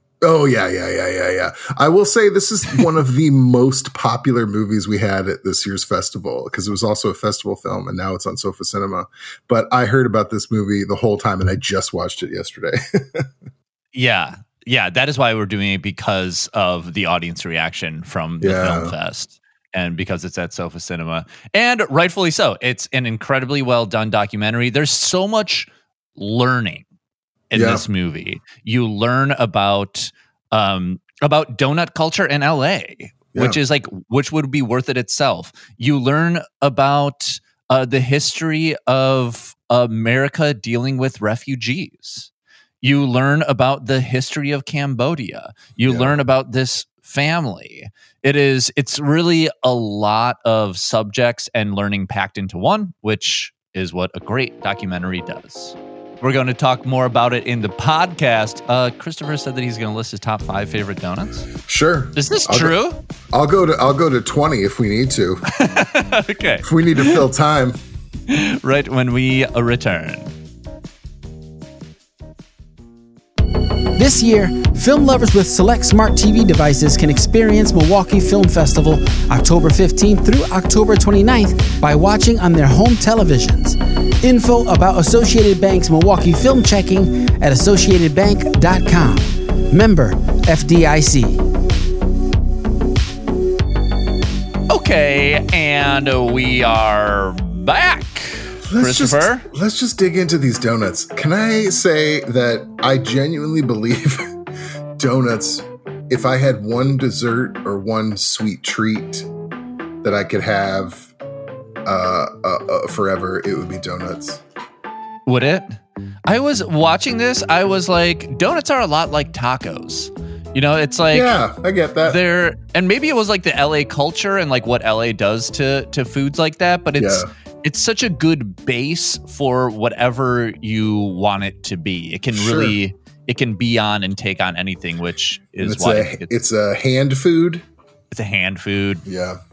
Oh yeah, yeah, yeah, yeah, yeah. I will say this is one of the most popular movies we had at this year's festival because it was also a festival film and now it's on Sofa Cinema. But I heard about this movie the whole time and I just watched it yesterday. Yeah. Yeah. That is why we're doing it because of the audience reaction from the Yeah. film fest and because it's at Sofa Cinema. And rightfully so. It's an incredibly well done documentary. There's so much learning in Yeah. this movie. You learn about um about donut culture in LA, which is like which would be worth it itself. You learn about uh, the history of America dealing with refugees. You learn about the history of Cambodia. You Yeah. learn about this family. It is it's really a lot of subjects and learning packed into one, which is what a great documentary does. We're going to talk more about it in the podcast. Uh, Christopher said that he's going to list his top five favorite donuts. sure. Is this I'll true? Go, I'll go to I'll go to 20 if we need to. okay. if we need to fill time. Right when we return. This year, film lovers with select smart TV devices can experience Milwaukee Film Festival October 15th through October 29th by watching on their home televisions. Info about Associated Bank's Milwaukee Film Checking at associatedbank.com. Member FDIC. Okay, and we are back. Let's just, let's just dig into these donuts. Can I say that I genuinely believe donuts, if I had one dessert or one sweet treat that I could have uh, uh, uh, forever, it would be donuts. Would it? I was watching this. I was like, donuts are a lot like tacos. You know, it's like yeah, I get that. they're and maybe it was like the LA culture and like what LA does to to foods like that, but it's Yeah. It's such a good base for whatever you want it to be. It can Sure. really it can be on and take on anything, which is it's why a it's, it's a hand food. it's a hand food. Yeah,